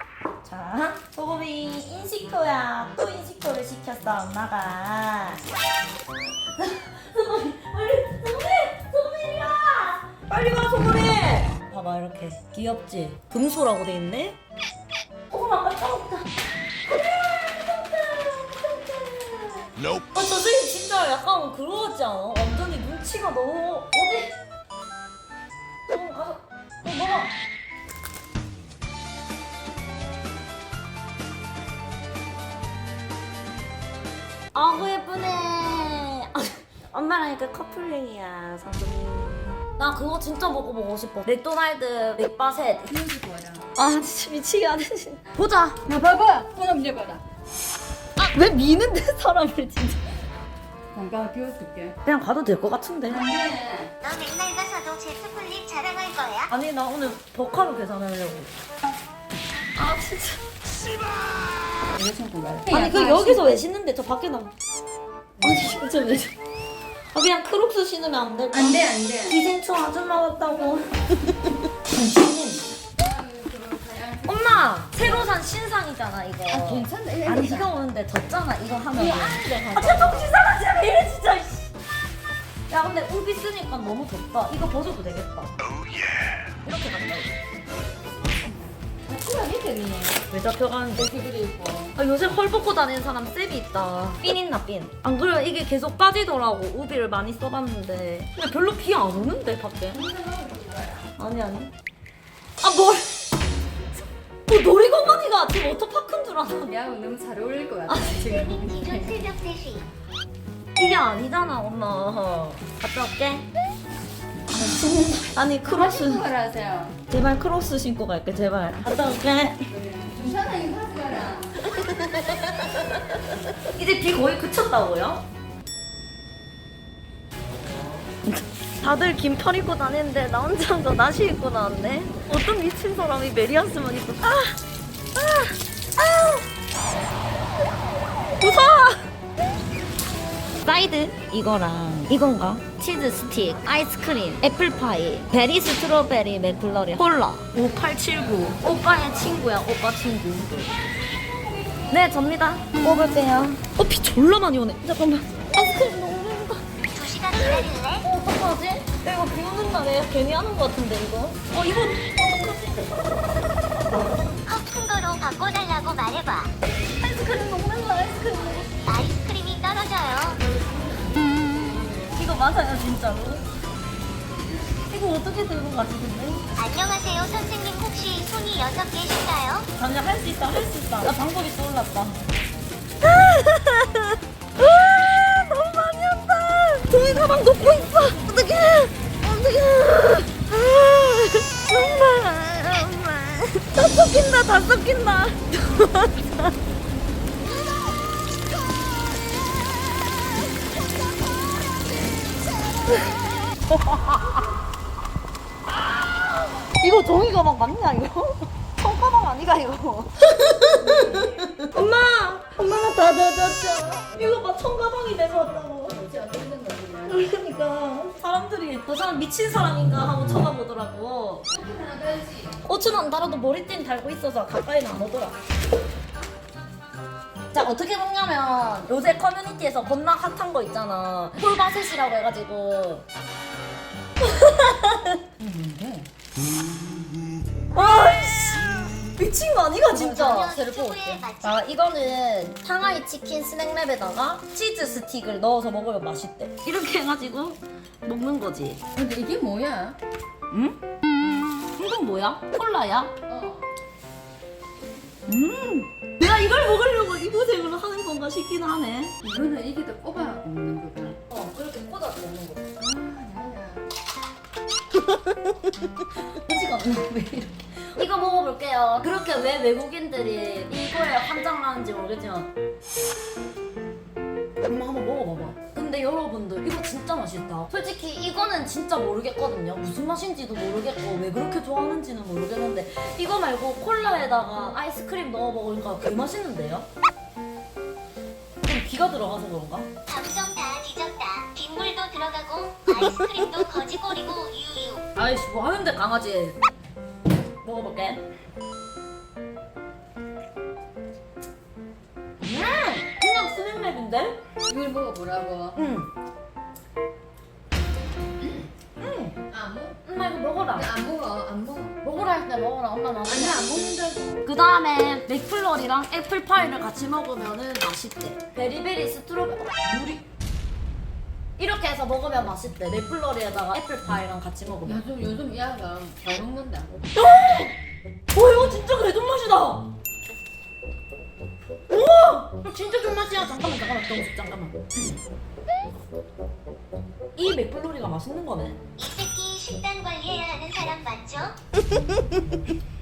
자, 소금이 인식토야. 또 인식토를 시켰어, 엄마가. 소금이, 빨리, 소금이! 소금이 이리 와! 빨리 와, 소금이! 봐봐, 이렇게. 귀엽지? 금소라고 돼 있네? 소금아, 빨리 따라오자. 아, 저 선생님 진짜 약간 그거 같지 않아? 완전히 눈 치가 너무. 어디? 소금 가서. 어, 먹어. 아구 예쁘네. 아, 엄마랑 이렇게 커플링이야, 성준이. 나 그거 진짜 먹어보고 싶어. 맥도날드 맥바셋. 아 진짜 미치겠네. 진짜. 보자. 야 봐봐 손 밀려봐라 아 왜 미는데 사람을 진짜. 잠깐 비워줄게 그냥 가도 될 것 같은데. 너 맨날 가서도 제 초콜릿 자랑할 거야? 아니 나 오늘 버카로 계산하려고. 아 진짜. 이거 신고 가야 아니 그 여기서 왜 신는데 저 밖에 나. 아니 진짜 왜? 아 그냥 크록스 신으면 안 될까? 안돼 안돼 기생충 아줌마 같다고. 엄마 새로 산 신상이잖아 이거. 아 이거 아니. 이거 오는데 졌잖아 이거 하면. 안돼 아 진짜 정신 사 나지야 왜 이래 진짜. 씨. 야 근데 우비 쓰니까 너무 덥다. 이거 벗어도 되겠다. 이렇게 간다. 쿨하겠더니 왜 잡혀가는데? 아, 요새 헐 벗고 다니는 사람 셉이 있다. 삔 있나 삔. 안 그래요 이게 계속 빠지더라고. 우비를 많이 써봤는데. 근데 별로 비 안 오는데 밖에. 아니 아니. 아 뭘? 뭐 놀이공원이가 지금 워터파크인 줄 알아. 야하고 너무 잘 어울릴 것 같아 는 지금 기존 새벽 3시 이게 아니잖아 엄마. 갔다 올게. 아니 크로스 하세요 제발 크로스 신고 갈게 제발 갔다 올게 괜찮아 이거 이제 비 거의 그쳤다고요? 다들 긴 팔 입고 다니는데 나 혼자 더 나시 입고 나왔네 어떤 미친 사람이 메리아스만 입고 아! 아! 아! 무서워! 사이드 이거랑 이건가? 치즈 스틱, 아이스크림, 애플파이, 베리 스트로베리 맥플러리, 콜라. 5879 오빠의 친구야 오빠 친구. 네 접니다. 뽑을게요. 어 비 졸라 많이 오네. 잠깐만. 아이스크림 너무 매운다. 2시간 기다릴래? 어 어떡하지? 야, 이거 비 오는 날에 괜히 하는 거 같은데 이거. 어 이거 어떡하지? 컵큰 거로 바꿔달라고 말해봐. 아이스크림 너무 매워 아이스크림. 아이스크림이 떨어져요 맞아요 진짜로? 이거 어떻게 들고 가지 근데? 안녕하세요 선생님. 혹시 손이 6개신가요? 잠시만 할수 있다 할 수 있다. 나 방법이 떠올랐다. 아 너무 많이 온다. 종이 가방 놓고 있어. 어떡해. 어떡해. 아 엄마 엄마 다 섞인다 다 섞인다 이거 종이 가방 맞냐 이거? 청 가방 아니가 이거? 엄마! 엄마가 다 젖었죠? 이거 봐청 가방이 돼서 왔다고 그러니까 사람들이 저 사람 미친 사람인가 하고 쳐다보더라고 5천 원 달아도 머리띠는 달고 있어서 가까이는 안 오더라 자 어떻게 먹냐면 요새 커뮤니티에서 겁나 핫한 거 있잖아 폴바셋이라고 해가지고 뭔데? 아이씨 미친 거 아니가 진짜 전혀 뽑을게 맞지? 자 이거는 상하이 치킨 스낵랩에다가 치즈 스틱을 넣어서 먹으면 맛있대 이렇게 해가지고 먹는 거지 근데 이게 뭐야? 응? 이건 뭐야? 콜라야? 어음 내가 이걸 먹으려고 이 고생을 하는 건가 싶긴 하네. 이거는 이게 더 꼽아갖고 먹는 거다. 어 그렇게 꽂아서 먹는 거. 아 야야. 돼지가 없네 왜 이렇게? 이거 먹어볼게요. 그렇게 왜 외국인들이 이거에 환장하는지 모르겠지만 여러분들 이거 진짜 맛있다. 솔직히 이거는 진짜 모르겠거든요. 무슨 맛인지도 모르겠고 왜 그렇게 좋아하는지는 모르겠는데 이거 말고 콜라에다가 아이스크림 넣어 먹으니까 개 맛있는데요? 좀 비가 들어가서 그런가? 감정 다 뒤졌다. 빗물도 들어가고 아이스크림도 거지꼬리고 유유. 아이씨 뭐 하는데 강아지? 먹어볼게 스낵랩인데? 이걸 먹어보라고. 응안 먹어? 엄마 이거 먹어라 안 먹어. 안 먹어. 먹으라 할 때 먹어라 엄마 나 아니 안 먹는다고. 그 다음에 맥플러리랑 애플파이를 같이 먹으면은 맛있대 베리베리 스트로베리 이렇게 해서 먹으면 맛있대 맥플러리에다가 애플파이랑 같이 먹으면 요즘 요즘 야가 잘 먹는다. 와 이거 진짜 개돈 맛이다. 우와 진짜 돈 맛이야. 잠깐만 잠깐만 정수 잠깐만. 이 맥블로리가 맛있는 거네. 이 새끼 식단 관리해야 하는 사람 맞죠?